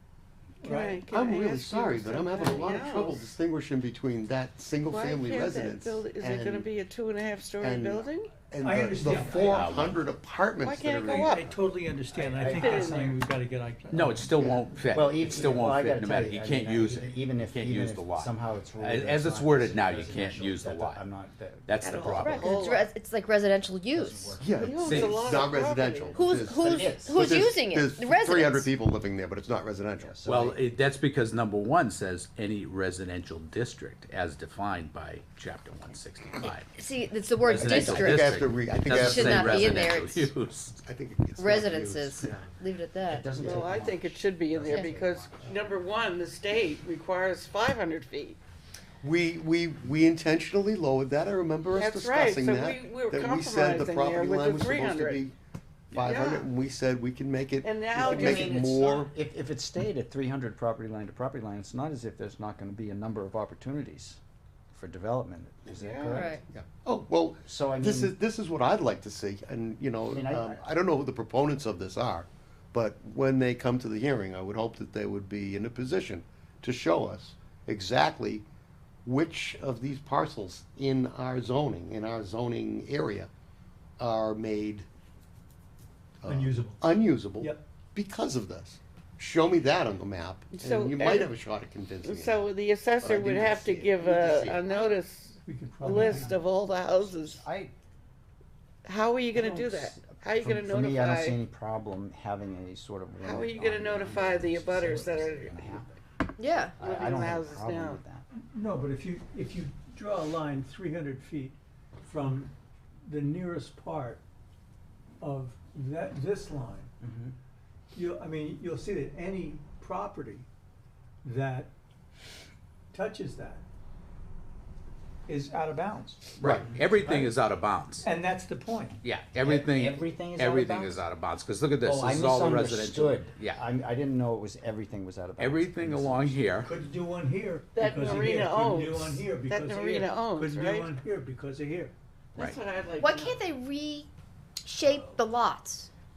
Can I- Right? can I I'm really ask you sorry, but I'm having a lot of something trouble else? distinguishing between that single-family Why can't that residence build- and. Is it gonna be a two and a half story and- building? And I the- the understand. four I- hundred Why apartments that can't are it in. go I, up? I totally understand, I think fit that's in something there. we've gotta get, on. no, it still won't fit, Well, it even- still well, I won't fit, gotta no tell matter, you, you I can't mean, use I- it. Even if, You can't even use if the lot. somehow it's ruled. As- that as it's not worded now, you can't residential, use the that- lot. I'm not, that. That's the At all. problem. Right. because it's res- it's like residential use. Yeah, He owns it's a it's lot of not property. residential. is. Who's, who's, But who's using it? The residents. Three hundred people living there, but it's not residential. So Well, they- it, that's because number one says any residential district as defined by chapter one sixty-five. See, it's the word Residential I district, have to re- I think I have Doesn't to. Should say not be in there, residential use. I think it's not used. residences, Yeah. leave it at It that. doesn't take Well, I much. think it should be in there Yeah. because, number one, the state requires five hundred feet. We, we, we intentionally lowered that, I remember us That's right, discussing so that. we- we were That we said the compromising there property with line the was supposed to 300. be five Yeah. hundred, and we said we can make it, And now we do can you make mean it it's more. If, if it stayed at three hundred property line to property line, it's not as if there's not gonna be a number of opportunities for development, is that Yeah. correct? Right. Yeah. Oh, well, So I this mean- is, this is what I'd like to see, and, you know, I mean, I- um, I don't know who the proponents of this are, but when they come to the hearing, I would hope that they would be in a position to show us exactly which of these parcels in our zoning, in our zoning area, are made uh, Unusable. unusable Yep. because of this. Show me that on the map, So, and you might uh, have a shot at convincing me. So the assessor But I would do not have to see it. give We need to a, see a it. notice, We could a probably. list of all the houses. Oh, I. How are you gonna do don't that? s- How are you for- gonna For me, I don't see notify, any problem having a sort of. How are warrant you gonna on notify numbers the to say abutters that what's are gonna happen. Yeah, I- living I don't have a houses now? problem with that. No, but if you, if you draw a line three hundred feet from the nearest part of that, this line, you, I mean, you'll see that any property that touches that is out of bounds. Right, everything is out of bounds. And that's the point. Yeah, everything, everything is out of everything bounds? is out of bounds, because look at this, Oh, I this is all the residential. misunderstood. Yeah, I, I didn't know it was, everything was out of bounds. everything along here, Couldn't do one here That because of Norena here, couldn't do owns. one here That because of here. Norena owns, Couldn't do right? one here because of here. right. That's what I'd like. why to know. can't they reshape the lots?